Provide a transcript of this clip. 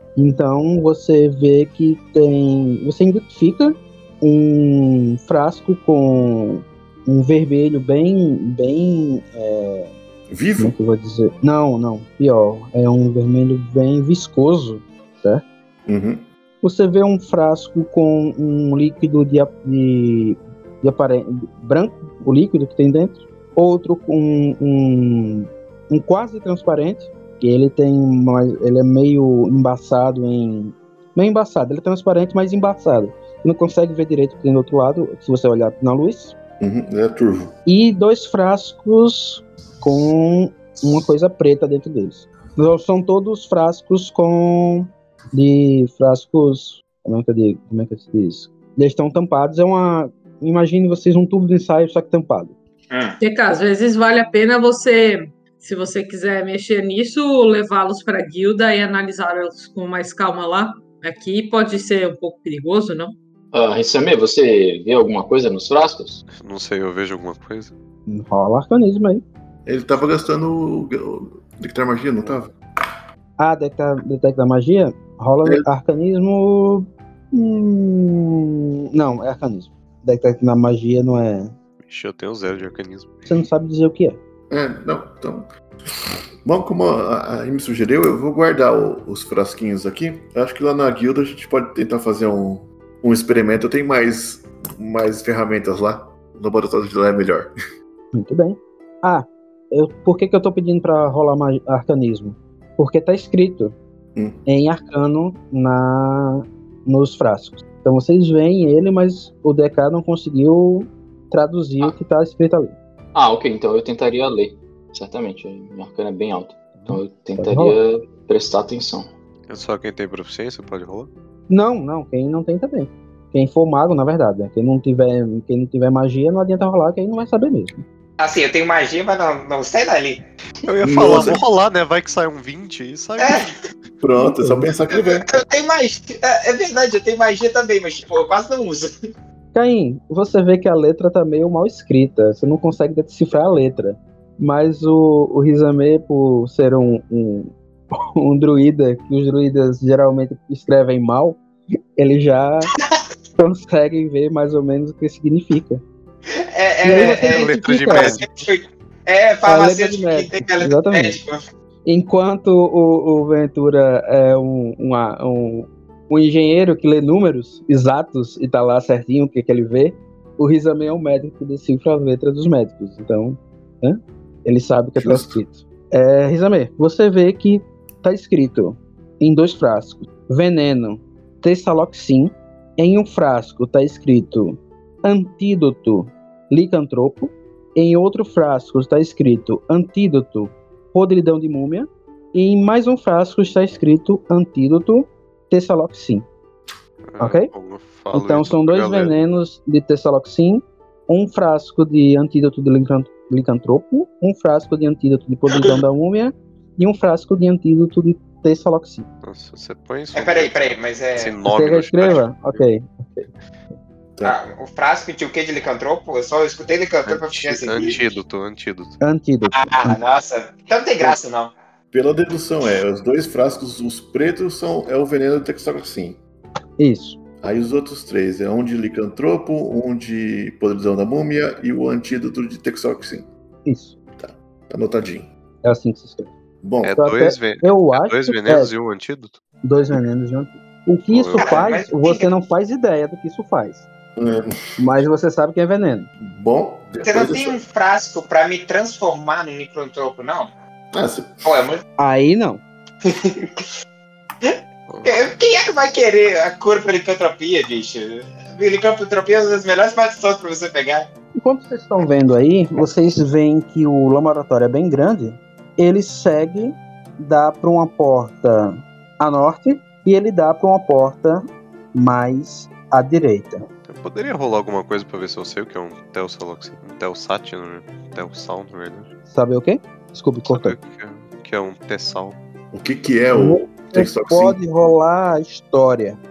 Então você vê que tem, você identifica um frasco com um vermelho bem, bem é, como é Vivo? que eu vou dizer? Não, não, pior. É um vermelho bem viscoso, certo? Uhum. Você vê um frasco com um líquido de, ap- de, de apare- branco, o líquido que tem dentro, outro com um, um quase transparente, que ele tem mais, ele é meio embaçado em meio embaçado, ele é transparente, mas embaçado. Você não consegue ver direito o que tem do outro lado, se você olhar na luz Uhum, ele é turvo. e dois frascos com uma coisa preta dentro deles. Não, São todos frascos com. de frascos. Como é que eu digo? Como é que se diz? Eles estão tampados. É uma. Imagine vocês um tubo de ensaio só que tampado. Hum. Porque às vezes vale a pena você, se você quiser mexer nisso, levá-los para a guilda e analisá-los com mais calma lá. Aqui pode ser um pouco perigoso, não? Ah, Samir, você vê alguma coisa nos frascos? Não sei, eu vejo alguma coisa. Rola arcanismo aí. Ele tava gastando o, o detectar magia, não tava? Ah, detecta, detecta magia? Rola É. arcanismo. Hum, não, é arcanismo. Detecta na magia não é. Ixi, eu tenho zero de arcanismo. Você não sabe dizer o que é. É, não, então. Bom, como a, a Amy sugeriu, eu vou guardar o- os frasquinhos aqui. Eu acho que lá na guilda a gente pode tentar fazer um, um experimento. Eu tenho mais, mais ferramentas lá. O laboratório de lá é melhor. Muito bem. Ah, eu, por que, que eu tô pedindo pra rolar ma- arcanismo? Porque tá escrito Hum. em arcano na, nos frascos. Então vocês veem ele, mas o DK não conseguiu traduzir o que tá escrito ali. Ah, ok, então eu tentaria ler. Certamente, minha arcana é bem alta. Então eu rolar. tentaria prestar atenção. É só quem tem proficiência pode rolar? Não, não, quem não tem também. Quem for mago, na verdade, né? quem, não tiver, quem não tiver magia, não adianta rolar, que aí não vai saber mesmo. Assim, eu tenho magia, mas não, não sei dali. Eu ia falar, Nossa. vou rolar, né? Vai que sai um 20 e sai. É. Pronto, é só pensar que ele vem. Eu tenho magia. É, é verdade, eu tenho magia também, mas tipo, eu quase não uso. Caim, você vê que a letra tá meio mal escrita, você não consegue decifrar a letra. Mas o, o Rizame, por ser um, um, um druida, que os druidas geralmente escrevem mal, ele já consegue ver mais ou menos o que significa. É, E aí é, você é, letra identifica- de médico. é de farmacêutico que médico, tem é, tipo, que ler exatamente. médico. Enquanto o, o Ventura é um, uma- um, um engenheiro que lê números exatos e tá lá certinho o que, que ele vê, o Rizame é um médico que decifra a letra dos médicos. Então, né, ele sabe o que está Justo. escrito. É, Rizame, você vê que tá escrito em dois frascos: veneno, testaloxin. Em um frasco tá escrito antídoto, licantropo. Em outro frasco está escrito antídoto, podridão de múmia. E em mais um frasco está escrito antídoto, tessaloxin. Ah, Ok. bom, eu falo então isso são pra dois galera. venenos de tessaloxin, um frasco de antídoto de lican- licantropo, um frasco de antídoto de podridão da múmia e um frasco de antídoto de tessaloxin. Nossa, você põe isso. É, peraí, peraí, mas é. Esse nome Você no chat. reescreva? Ok. Ah, o frasco tinha o quê de licantropo? Eu só escutei licantropo e Anti- fiquei assim. Antídoto, antídoto. Antídoto. Ah, nossa. Então não tem graça, não. Pela dedução, é. Os dois frascos, os pretos, são é o veneno do Texacoxin. Isso. Aí os outros três, é um de licantropo, um de podridão da múmia e o antídoto de Texacoxin. Isso. Anotadinho. É assim que se escreve. Bom, É Só dois, ven... Eu acho dois que- venenos e um antídoto? é, dois venenos de um antídoto. O que isso Caralho, faz, mas- você não faz ideia do que isso faz. é, Mas você sabe que é veneno. bom. Você depois não eu tem só- um frasco pra me transformar num licantropo, não? Ah, se- Pô, é muito... Aí não. Quem é que vai querer a cura pra licantropia, bicho? Licantropia é uma das melhores partições pra você pegar. Enquanto vocês estão vendo aí, vocês veem que o laboratório é bem grande. Ele segue, dá para uma porta à norte e ele dá para uma porta mais à direita. Eu poderia rolar alguma coisa pra ver se eu sei o que é um Telsaloxin. Um Telsat, um Telsal, na verdade. Sabe o quê? Desculpe, Saber cortei. o que é- o que é um Tessal. o que que é o Você Texacoxin? pode rolar a história.